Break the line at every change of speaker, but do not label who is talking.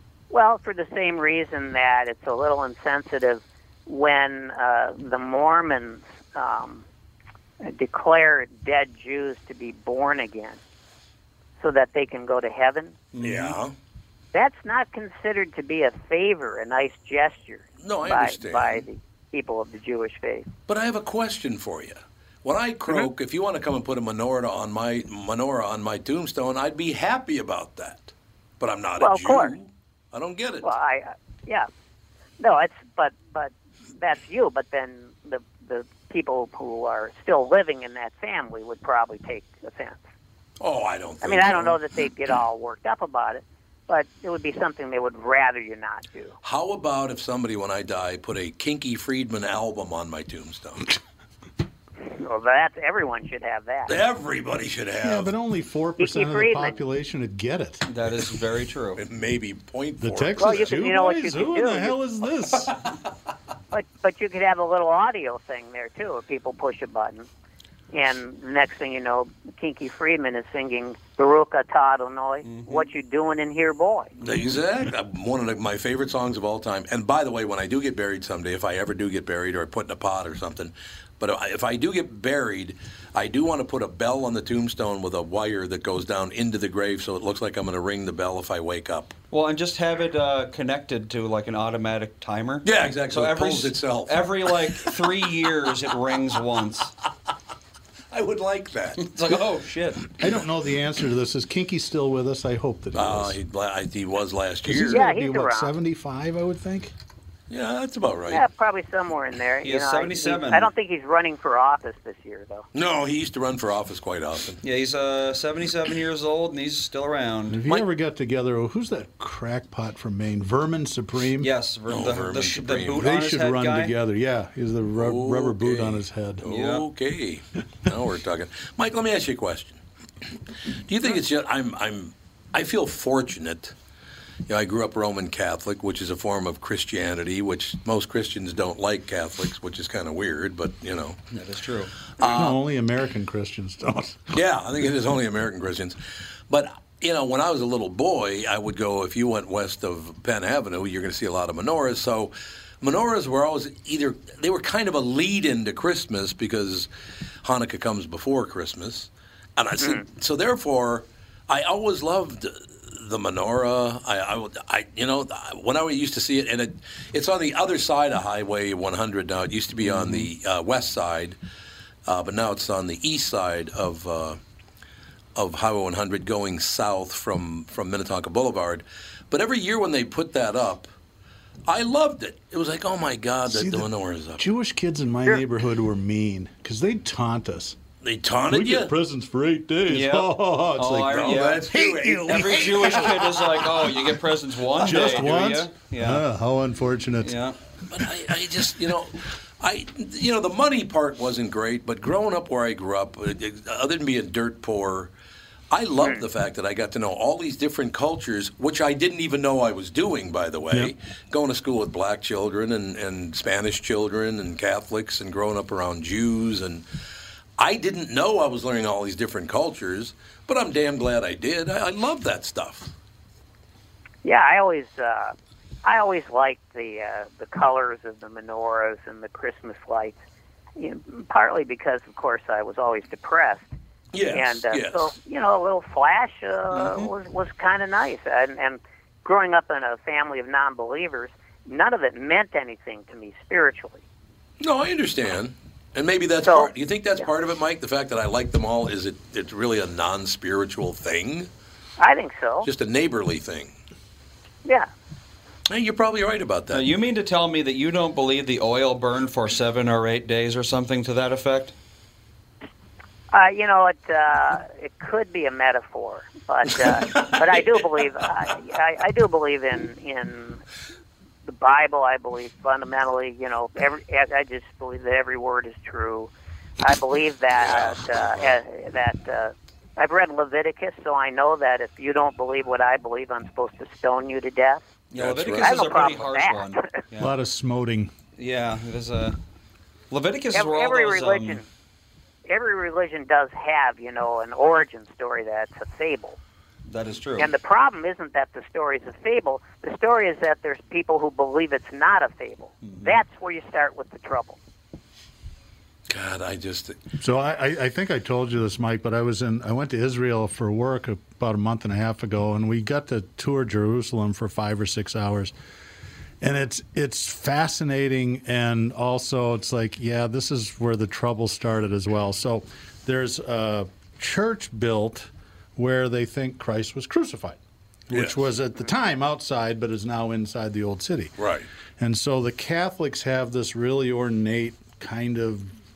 Well, for the same reason that it's a little insensitive when uh, the Mormons um, declare dead Jews to be born again so that they can go to heaven.
Yeah.
That's not considered to be a favor, a nice gesture
No, I
by,
understand.
by the people of the Jewish faith.
But I have a question for you. When I croak, if you want to come and put a menorah on my menorah on my tombstone, I'd be happy about that. But I'm not
Well,
a
of
Jew.
course.
I don't get it.
Well, I, uh, yeah, no, it's but but that's you. But then the the people who are still living in that family would probably take offense.
oh, I don't.
I
Think
mean, I don't know that they'd get all worked up about it, but it would be something they would rather you not do.
How about if somebody, when I die, put a Kinky Friedman album on my tombstone?
Well, that's everyone should have that.
Everybody should have.
Yeah, but only four percent of the
Friedman.
population would get it.
That is very true.
It may be point
The
four.
Texas
Well, you can-
Jew
you know what you can
Who
do?
the hell is this?
But but you could have a little audio thing there too. If people push a button, and next thing you know, Kinky Friedman is singing Baruch Atah Adonai. What you doing in here, boy?
Exactly. One of my favorite songs of all time. And by the way, when I do get buried someday, if I ever do get buried or put in a pot or something, but if I do get buried, I do want to put a bell on the tombstone with a wire that goes down into the grave so it looks like I'm going to ring the bell if I wake up.
Well, and just have it uh, connected to like an automatic timer.
Yeah, exactly.
So
So it
every
pulls itself.
every like three years it rings once.
I would like that.
It's like oh shit.
I don't know the answer to this. Is Kinky still with us? I hope that he
Uh,
is.
he, he was last year.
he's
Yeah,
gonna be
he's
what seventy-five, I would think.
Yeah, that's about right.
Yeah, probably somewhere in there.
He
you
is
know, I-
77.
I don't think he's running for office this year, though.
No, he used to run for office quite often.
Yeah, he's uh, 77 years old and he's still around.
If you ever got together, oh, who's that crackpot from Maine? Vermin Supreme.
Yes, ver-
Oh,
the,
Vermin
the, sh- the
Supreme.
boot
They
on his
should
head
run
guy.
together. Yeah, he's the ru- rubber boot
Okay.
on his head.
Yeah.
Okay, now we're talking. Mike, let me ask you a question. Do you think it's just I'm I'm I feel fortunate. You know, I grew up Roman Catholic, which is a form of Christianity, which most Christians don't like Catholics, which is kind of weird, but you know.
That is true.
Uh, no, only American Christians don't.
Yeah, I think it is only American Christians. But you know, when I was a little boy, I would go if you went west of Penn Avenue, you're going to see a lot of menorahs. So menorahs were always either they were kind of a lead into Christmas because Hanukkah comes before Christmas, and I so, mm. so therefore I always loved the menorah. I, I, I, you know, when I used to see it, and it, it's on the other side of Highway 100 now. It used to be on the uh, west side, uh, but now it's on the east side of uh, of Highway 100 going south from from Minnetonka Boulevard. But every year when they put that up, I loved it. It was like, oh my God, the,
See,
the
the
menorah is up.
Jewish kids in my neighborhood were mean because they'd taunt us.
They
We
taunted you.
get presents for eight days.
Yep.
Oh, it's
Oh,
like,
I-
Oh,
yeah.
that's true.
Every Jewish kid is like, oh, you get presents one
just
day,
once?
Yeah.
Ah, how unfortunate.
yeah.
But I, I just, you know, I, you know, the money part wasn't great, but growing up where I grew up, it, it- other than being dirt poor, I loved the fact that I got to know all these different cultures, which I didn't even know I was doing, by the way.
Yep.
Going to school with black children and, and Spanish children and Catholics and growing up around Jews. And I didn't know I was learning all these different cultures, but I'm damn glad I did. I, I love that stuff.
Yeah, I always, uh, I always liked the uh, the colors of the menorahs and the Christmas lights. You know, partly because, of course, I was always depressed.
Yes,
and uh,
yes.
so you know, a little flash uh,
Mm-hmm.
was was kind of nice. And, and growing up in a family of non-believers, none of it meant anything to me spiritually.
No, I understand. And maybe that's
So-
part. Do you think that's part of it, Mike? The fact that I like them all is it? It's really a non-spiritual thing,
I think so.
just a neighborly thing.
yeah.
Hey, you're probably right about that.
Now, you mean to tell me that you don't believe the oil burned for seven or eight days or something to that effect?
Uh, you know, it uh, it could be a metaphor, but uh, but I do believe I, I, I do believe in in the Bible. I believe fundamentally, you know, every I just believe that every word is true. I believe that uh, uh, that uh, I've read Leviticus, so I know that if you don't believe what I believe, I'm supposed to stone you to death.
Yeah,
That's
Leviticus
right.
I have
is a pretty
problem
harsh
that.
one.
A lot of smoting.
yeah there's a Leviticus is
every,
where all
every
those, um,
religion, every religion does have, you know, an origin story that's a fable.
That is true.
And the problem isn't that the story is a fable. The story is that there's people who believe it's not a fable.
Mm-hmm.
That's where you start with the trouble.
God, I just
So I, I, I think I told you this, Mike, but I was in. I went to Israel for work about a month and a half ago, and we got to tour Jerusalem for five or six hours. And it's it's fascinating, and also it's like, yeah, this is where the trouble started as well. So there's a church built where they think Christ was crucified, which
Yes.
was at the time outside, but is now inside the old city.
right.
And so the Catholics have this really ornate kind of